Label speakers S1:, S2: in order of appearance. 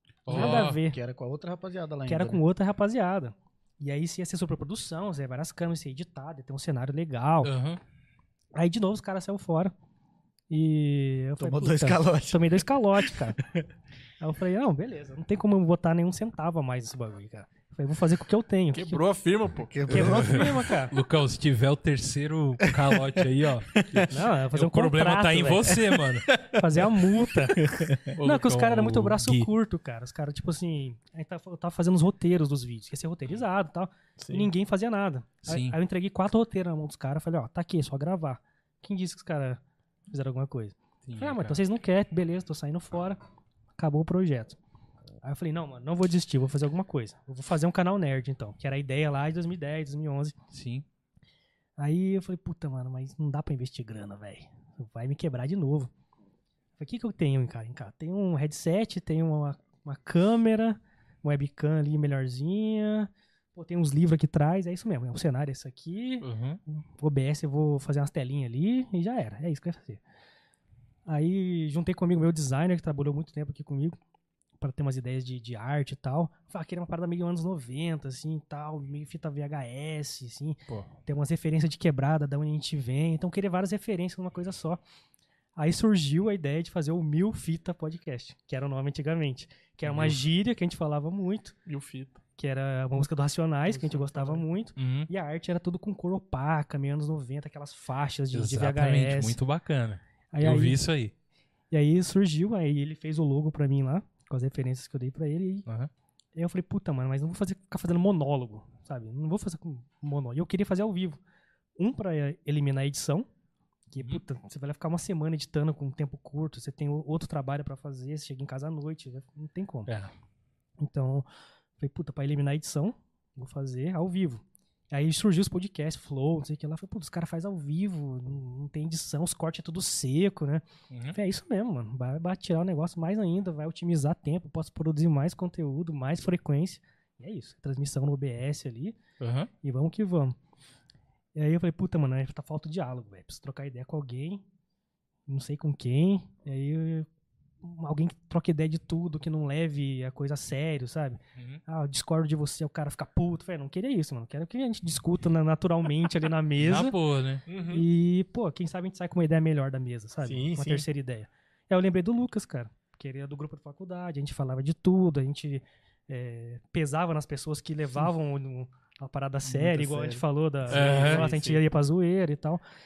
S1: Ó,
S2: Nada a ver.
S3: Que era com a outra rapaziada lá
S2: que era
S3: ainda,
S2: com
S3: né?
S2: outra rapaziada. E aí se ia ser superprodução, se ia várias câmeras, se ia editado, ia ter um cenário legal.
S1: aham.
S2: Aí de novo os caras saíram fora. E eu
S3: Tomou
S2: falei,
S3: dois
S2: "Puta,
S3: calotes.
S2: Tomei dois calotes, cara. aí eu falei, não, beleza, não tem como eu botar nenhum centavo a mais nesse bagulho, cara. Eu falei, vou fazer com o que eu tenho.
S4: Quebrou a firma, pô.
S2: Quebrou a firma, cara.
S1: Lucão, se tiver o terceiro calote aí, ó.
S2: Não, eu ia fazer
S1: o
S2: um
S1: problema
S2: contrato,
S1: tá em
S2: velho.
S1: você, mano.
S2: Fazer a multa.
S1: Ô,
S2: não, é que os
S1: Lucão,
S2: caras eram muito
S1: o
S2: braço
S1: Gui.
S2: curto, cara. Os caras, tipo assim, aí tava- eu tava fazendo os roteiros dos vídeos, ia ser roteirizado e tal. E ninguém fazia nada. Aí,
S1: Sim.
S2: aí eu entreguei quatro roteiros na mão dos caras, falei, ó, tá aqui, é só gravar. Quem disse que os caras fizeram alguma coisa?
S1: Sim,
S2: Falei, ah, mas
S1: cara.
S2: então vocês não querem, beleza, tô saindo fora. Acabou o projeto. Aí eu falei, não, mano, não vou desistir, vou fazer alguma coisa. Eu vou fazer um canal nerd, então, que era a ideia lá de 2010, 2011.
S1: Sim.
S2: Aí eu falei, puta, mano, mas não dá pra investir grana, velho. Vai me quebrar de novo. Eu Falei, o que, que eu tenho, cara, em casa? Tem um headset, tem uma, uma câmera, uma webcam ali melhorzinha. Pô, tem uns livros aqui atrás, é isso mesmo. É um cenário esse aqui.
S1: Uhum.
S2: OBS, eu vou fazer umas telinhas ali e já era. É isso que eu ia fazer. Aí juntei comigo meu designer, que trabalhou muito tempo aqui comigo, para ter umas ideias de, de arte e tal. Falei, ah, queria uma parada meio anos 90, assim, e tal, meio fita VHS, assim.
S1: Pô.
S2: Tem umas referências de quebrada, da onde a gente vem. Então queria várias referências numa coisa só. Aí surgiu a ideia de fazer o Mil Fita Podcast, que era o nome antigamente. Que era uma
S4: Mil.
S2: gíria que a gente falava muito,
S4: E o fita.
S2: que era uma música do Racionais, que a gente gostava muito.
S1: Uhum.
S2: E a arte era tudo com cor opaca, meio anos 90, aquelas faixas de, de
S1: Exatamente,
S2: VHS.
S1: muito bacana.
S2: Aí,
S1: eu
S2: aí-
S1: vi isso aí.
S2: E aí surgiu, aí ele fez o logo pra mim lá, com as referências que eu dei pra ele.
S1: Aham.
S2: E aí eu falei, puta, mano, mas não vou fazer, ficar fazendo monólogo, sabe? Não vou fazer com monólogo. E eu queria fazer ao vivo. Um pra eh, eliminar a edição, que,
S1: Uhum.
S2: puta, você vai ficar uma semana editando com um tempo curto, você tem o- outro trabalho pra fazer, você chega em casa à noite, já não tem como.
S1: É.
S2: Então, falei, puta, pra eliminar a edição, vou fazer ao vivo. Aí surgiu os podcasts, Flow, não sei o que lá. Falei, putz, os caras fazem ao vivo, não não tem edição, os cortes é tudo seco, né?
S1: Uhum.
S2: Falei, é isso mesmo, mano. Vai, vai tirar o negócio mais ainda, vai otimizar tempo, posso produzir mais conteúdo, mais frequência. E é isso. Transmissão no OBS ali.
S1: Aham.
S2: E vamos que vamos. E aí eu falei, puta, mano, aí tá falta o diálogo, velho. Preciso trocar ideia com alguém. Não sei com quem. E aí eu- alguém que troque ideia de tudo, que não leve a coisa a sério, sabe?
S1: Uhum.
S2: Ah, eu discordo de você, o cara fica puto. Falei, não queria isso, mano. Quero que a gente discuta na- naturalmente ali na
S1: Na
S2: mesa.
S1: boa, né?
S4: Uhum.
S2: E, pô, quem sabe a gente sai com uma ideia melhor da mesa, sabe?
S4: Sim,
S2: uma
S4: sim.
S2: terceira ideia. Aí eu lembrei do Lucas, cara, que ele era do grupo da faculdade, a gente falava de tudo, a gente eh, pesava nas pessoas que levavam o- a parada séria, igual a gente
S3: sério.
S2: falou da.
S1: Sim,
S2: nossa, a
S4: sim,
S2: gente
S4: sim.
S2: ia pra zoeira e tal.